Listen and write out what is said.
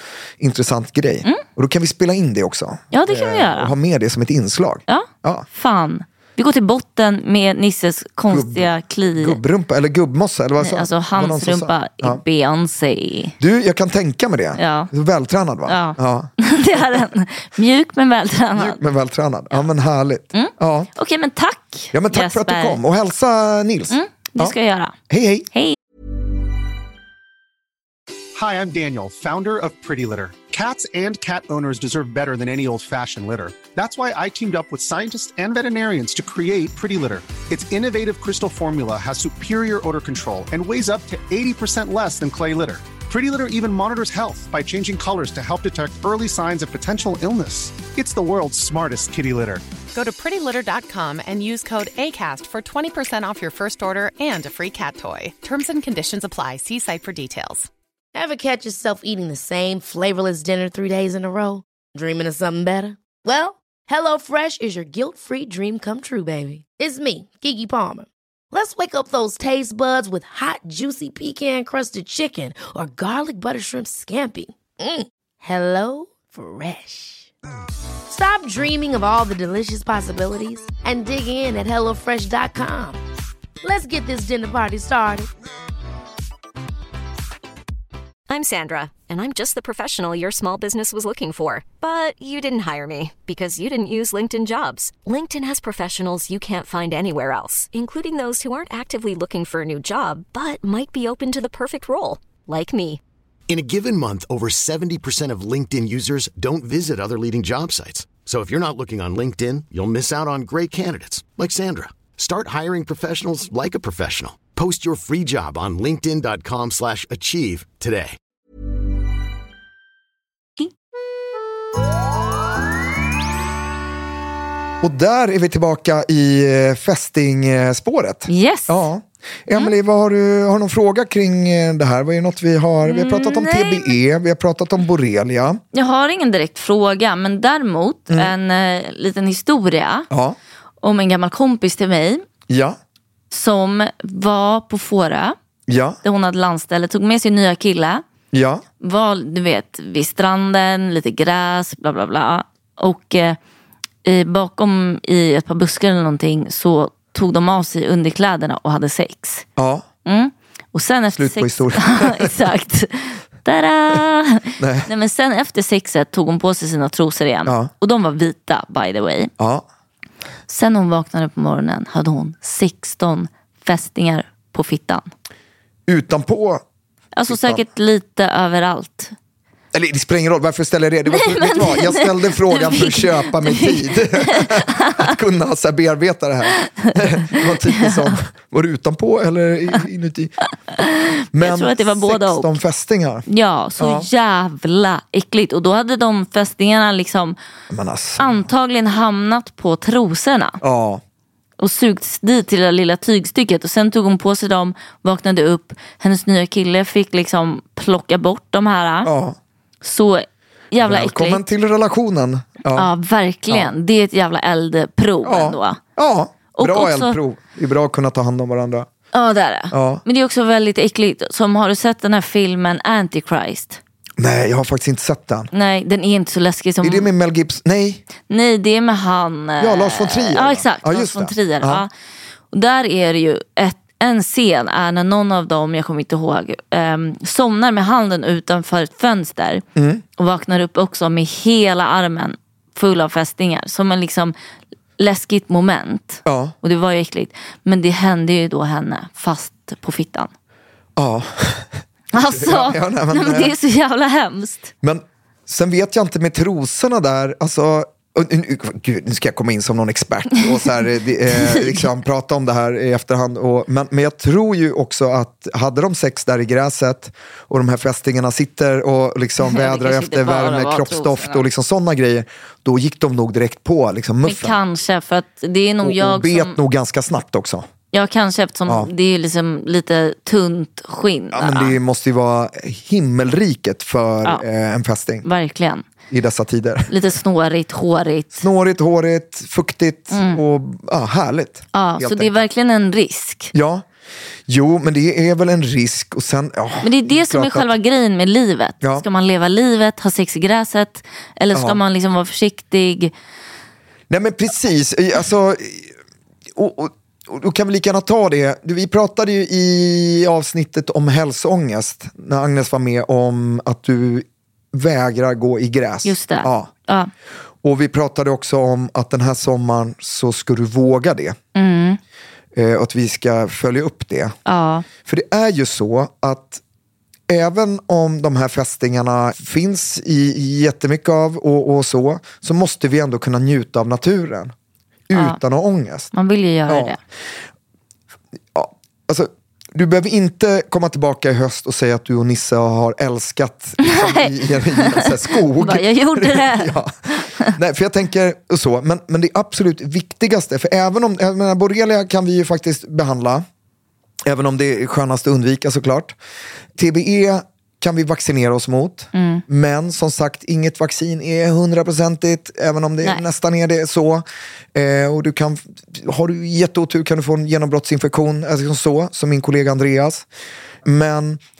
intressant grej. Och då kan vi spela in det också. Mm. Ja, det kan vi Eh, Och göra. ha med det som ett inslag. Ja. Ja. Fan. Vi går till botten med Nisses konstiga kli. Gubbrumpa, eller gubbmossa eller vad sa Alltså Det var någon hans som sa. rumpa i Ja. Beyoncé. Du, jag kan tänka mig det. Ja. Du är vältränad va? Ja. det är en mjuk men vältränad. Mjuk men vältränad. Ja, men härligt. Ja. Okej, men tack ja men tack för att du Mm. Jesper. Mm. kom. Och hälsa Nils. Det ska jag göra. Hej hej. Hej. Hi, I'm Daniel, founder of Pretty Litter. Cats and cat owners deserve better than any old fashioned litter. That's why I teamed up with scientists and veterinarians to create Pretty Litter. Its innovative crystal formula has superior odor control and weighs up to 80% less than clay litter. Pretty Litter even monitors health by changing colors to help detect early signs of potential illness. It's the world's smartest kitty litter. Go to prettylitter.com and use code ACAST for 20% off your first order and a free cat toy. Terms and conditions apply. See site for details. Ever catch yourself eating the same flavorless dinner three days in a row? Dreaming of something better? Well, HelloFresh is your guilt-free dream come true, baby. It's me, Gigi Palmer. Let's wake up those taste buds with hot, juicy pecan-crusted chicken or garlic butter shrimp scampi. Mm. Hello Fresh. Stop dreaming of all the delicious possibilities and dig in at HelloFresh.com. Let's get this dinner party started. I'm Sandra, and I'm just the professional your small business was looking for. But you didn't hire me because you didn't use LinkedIn jobs. LinkedIn has professionals you can't find anywhere else, including those who aren't actively looking for a new job but might be open to the perfect role, like me. In a given month, over 70% of LinkedIn users don't visit other leading job sites. So if you're not looking on LinkedIn, you'll miss out on great candidates like Sandra. Start hiring professionals like a professional. Post your free job on linkedin.com/achieve slash achieve today. Och där är vi tillbaka i eh, fästingspåret. Yes. Ja. Emily, vad har, du, har du någon fråga kring eh, det här? Vad är något vi har? Vi har pratat om Mm, Nej, TBE, vi har pratat om borrelia. Jag har ingen direkt fråga, men däremot Mm. en eh, liten historia Ja. om en gammal kompis till mig Ja. som var på Fårö, Ja. där hon hade landställe, tog med sin nya kille. Ja. var, du vet, vid stranden, lite gräs, bla bla bla. Och eh, i, bakom i ett par buskar eller någonting så tog de av sig underkläderna och hade sex. Ja. Och sen efter Slut på sex... historien. Exakt. Tada! Nej. Nej. men sen efter sexet tog hon på sig sina trosor igen. Ja. Och de var vita by the way. Ja. Sen hon vaknade på morgonen hade hon 16 fästingar på fittan. Utanpå. Alltså Fittan. säkert lite överallt. Eller det spelar ingen roll, varför ställer jag det? det var, Nej, vet du men- vad? Jag ställde frågan för att fick- köpa mig tid. att kunna så här, bearbeta det här. det var typiskt som, var det utanpå eller i- inuti? Men tror att det var båda och. 16 fästingar. Ja, så Ja. jävla äckligt. Och då hade de fästingarna liksom Men alltså, antagligen hamnat på trosorna ja. och sugits dit till det där lilla tygstycket. Och sen tog hon på sig dem, vaknade upp, hennes nya kille fick liksom plocka bort de här. ja. Så jävla Välkommen äckligt. till relationen. Ja, Ja, verkligen. Det är ett jävla eldprov ändå. ja. Och bra också- eldprov. Det är bra att kunna ta hand om varandra. Ja, det är det. Ja. Men det är också väldigt äckligt. Som, har du sett den här filmen Antichrist? Nej, jag har faktiskt inte sett den. Nej, den är inte så läskig som Är det med Mel Gibson? Nej. Nej, det är med han... eh, Ja, Lars von Trier, va? Ja, exakt. Ja, Lars just von det. Trier. Ja. Ja. Och där är det ju ett, en scen är när någon av dem, jag kommer inte ihåg, ehm, somnar med handen utanför ett fönster Mm. och vaknar upp också med hela armen full av fästingar. Som en liksom läskigt moment. Ja. Och det var ju äckligt. Men det hände ju då henne, fast på fittan. Ja. Alltså, Ja, ja, nej, men- nej, men det är så jävla hemskt. Men sen vet jag inte med trosorna där, alltså och nu- nu- Gud, nu ska jag komma in som någon expert och så här, eh, det, eh, liksom, prata om det här i efterhand. Och, men, men jag tror ju också att hade de sex där i gräset och de här fästingarna sitter och liksom Det vädrar kanske efter inte bara värme, var kroppsdoft trosorna. och liksom sådana grejer, då gick de nog direkt på liksom, Men muffen. kanske, för att det är nog Och, jag och bet som... nog ganska snabbt också. Ja, kanske eftersom det är liksom lite tunt skinn. Ja, men det måste ju vara himmelriket för eh, en fästing Verkligen. i dessa tider. Lite snårigt, hårigt. Snårigt, hårigt, fuktigt och ja, härligt. Mm. Ja, helt så det är enkelt. verkligen en risk. Ja, jo, men det är väl en risk. Och sen, ja, Men det är det som är klart själva att- grejen med livet. Ja. Ska man leva livet, ha sex i gräset? Eller ska Ja. man liksom vara försiktig? Nej, men precis. Eh, Alltså, och, och, och då kan vi lika gärna ta det. Du, Vi pratade ju i avsnittet om hälsoångest, när Agnes var med om att du vägrar gå i gräs. Just det. Ja. Ja. Och vi pratade också om att den här sommaren så ska du våga det. Eh, och att vi ska följa upp det. Ja. För det är ju så att även om de här fästingarna finns i, i jättemycket av och, och så, så måste vi ändå kunna njuta av naturen. Utan att ha ångest. Man vill ju göra Ja. det. Ja, alltså, du behöver inte komma tillbaka i höst och säga att du och Nisse har älskat liksom, i, i, en- i en sån här skog. Bara, jag gjorde det. ja. Nej, för jag tänker och så, men, men det absolut viktigaste, för även om, jag menar, borrelia kan vi ju faktiskt behandla, även om det är skönast att undvika såklart. TBE E kan vi vaccinera oss mot. Mm. Men som sagt, inget vaccin är hundraprocentigt, även om det Nej. nästan är det så. Eh, och du kan, har du jätteotur kan du få en genombrottsinfektion, alltså liksom så, som min kollega Andreas. Men